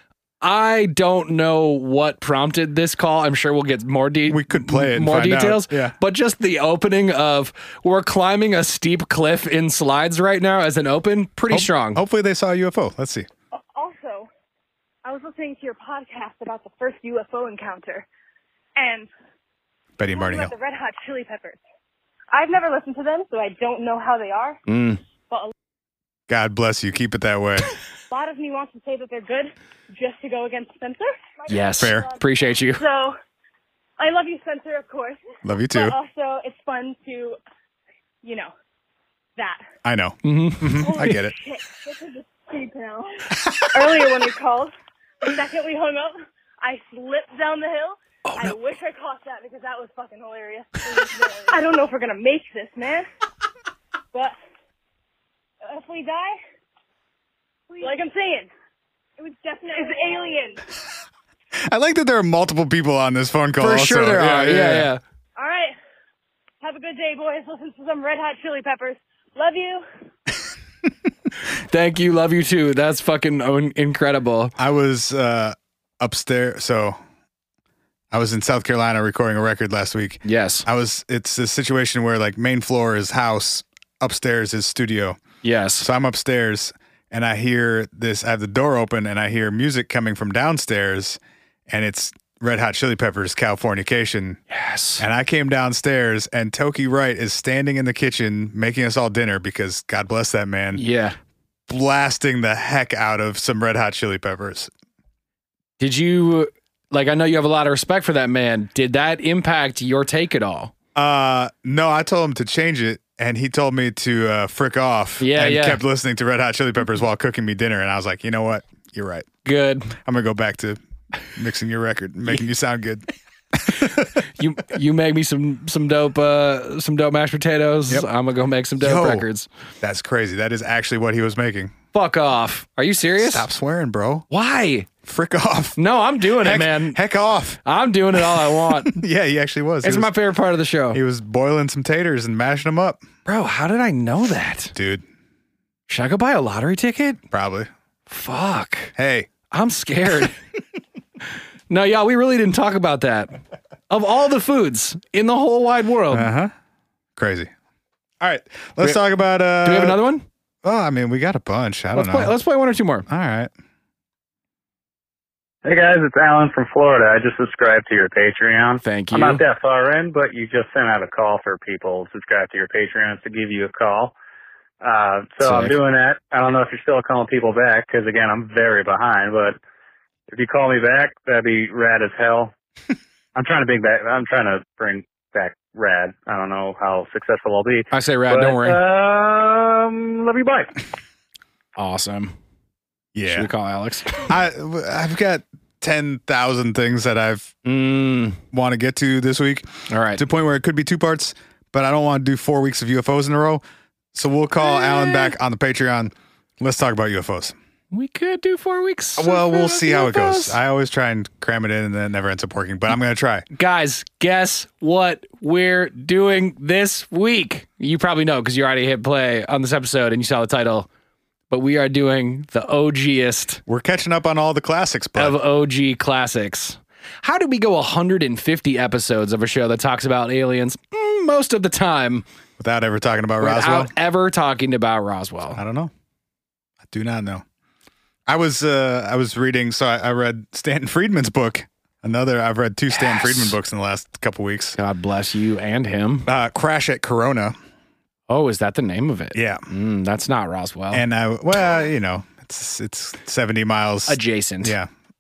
I don't know what prompted this call. I'm sure we'll get more de- We could play it and more find out. details. Yeah. But just the opening of we're climbing a steep cliff in slides right now as an open, pretty Hope- strong. Hopefully, they saw a UFO. Let's see. Al- Uh, Also, I was listening to your podcast about the first UFO encounter, and Betty talking Martin about Hill. the Red Hot Chili Peppers. I've never listened to them, so I don't know how they are. Mm. But a God bless you. Keep it that way. lot of me wants to say that they're good just to go against Spencer. Yes. Fair. Appreciate you. So, I love you, Spencer, of course. Love you too. But also, it's fun to, you know, that. I know. Mm-hmm. Mm-hmm. I get it. Shit, this is a creep now. Earlier when we called, the second we hung up, I slipped down the hill. I wish I caught that because that was fucking hilarious. It was hilarious. I don't know if we're gonna make this, man. But if we die, like I'm saying, it was definitely it's aliens. I like that there are multiple people on this phone call. For also. sure there are. Yeah, yeah. All right, have a good day, boys. Listen to some Red Hot Chili Peppers. Love you. Thank you. Love you too. That's fucking un- incredible. I was uh, upstairs. So I was in South Carolina recording a record last week. Yes. I was, it's a situation where like main floor is house, upstairs is studio. Yes. So I'm upstairs and I hear this, I have the door open and I hear music coming from downstairs and it's Red Hot Chili Peppers Californication. Yes. And I came downstairs and Toki Wright is standing in the kitchen making us all dinner because God bless that man, Yeah. blasting the heck out of some Red Hot Chili Peppers. Did you Like I know you have a lot of respect for that man. Did that impact your take at all? Uh, no, I told him to change it, and he told me to uh, frick off. Yeah, and yeah. kept listening to Red Hot Chili Peppers while cooking me dinner, and I was like, you know what? You're right. Good. I'm gonna go back to mixing your record, making you sound good. You you make me some some dope uh some dope mashed potatoes. Yep. I'm gonna go make some dope Yo. records. That's crazy. That is actually what he was making. Fuck off. Are you serious? Stop swearing, bro. Why? Frick off. No, I'm doing it, Heck, man. heck off. I'm doing it all I want. Yeah, he actually was. it's he was, my favorite part of the show. he was boiling some taters and mashing them up, Bro, how did I know that? dude. Should I go buy a lottery ticket? Probably. Fuck. Hey, I'm scared. no, y'all, we really didn't talk about that. Of all the foods in the whole wide world. Uh huh. Crazy. All right, let's talk about. Uh, Do we have another one? Oh, I mean, we got a bunch. I don't Let's know. play, let's play one or two more. All right. Hey guys, it's Alan from Florida. I just subscribed to your Patreon. Thank you. I'm not that far in, but you just sent out a call for people to subscribe to your Patreon to give you a call. Uh, so I'm Sick. doing that. I don't know if you're still calling people back 'cause again, I'm very behind. But if you call me back, that'd be rad as hell. I'm trying to bring back. I'm trying to bring back rad. I don't know how successful I'll be. I say rad, but, uh, don't worry. Um, love you. Bye. awesome. Should Yeah. we call Alex? I I've got ten thousand things that I've Mm, want to get to this week all right. to the point where it could be two parts, but I don't want to do four weeks of UFOs in a row. So we'll call Eh. Alan back on the Patreon. Let's talk about UFOs. We could do four weeks. Well, of, we'll uh, see how it goes. UFOs. I always try and cram it in, and then it never ends up working. But I'm gonna try. Guys, guess what we're doing this week? You probably know because you already hit play on this episode and you saw the title, but we are doing the OGest We're catching up on all the classics, of but OG classics. How do we go 150 episodes of a show that talks about aliens mm, most of the time without ever talking about Roswell. without ever talking about Roswell? I don't know. I do not know. I was uh, I was reading, so I, I read Stanton Friedman's book. Another, I've read two Stanton Yes. Friedman books in the last couple weeks. God bless you and him. Uh, Crash at Corona. Oh, is that the name of it? Yeah, Mm, that's not Roswell. and I well, you know, it's it's seventy miles. Adjacent. Yeah,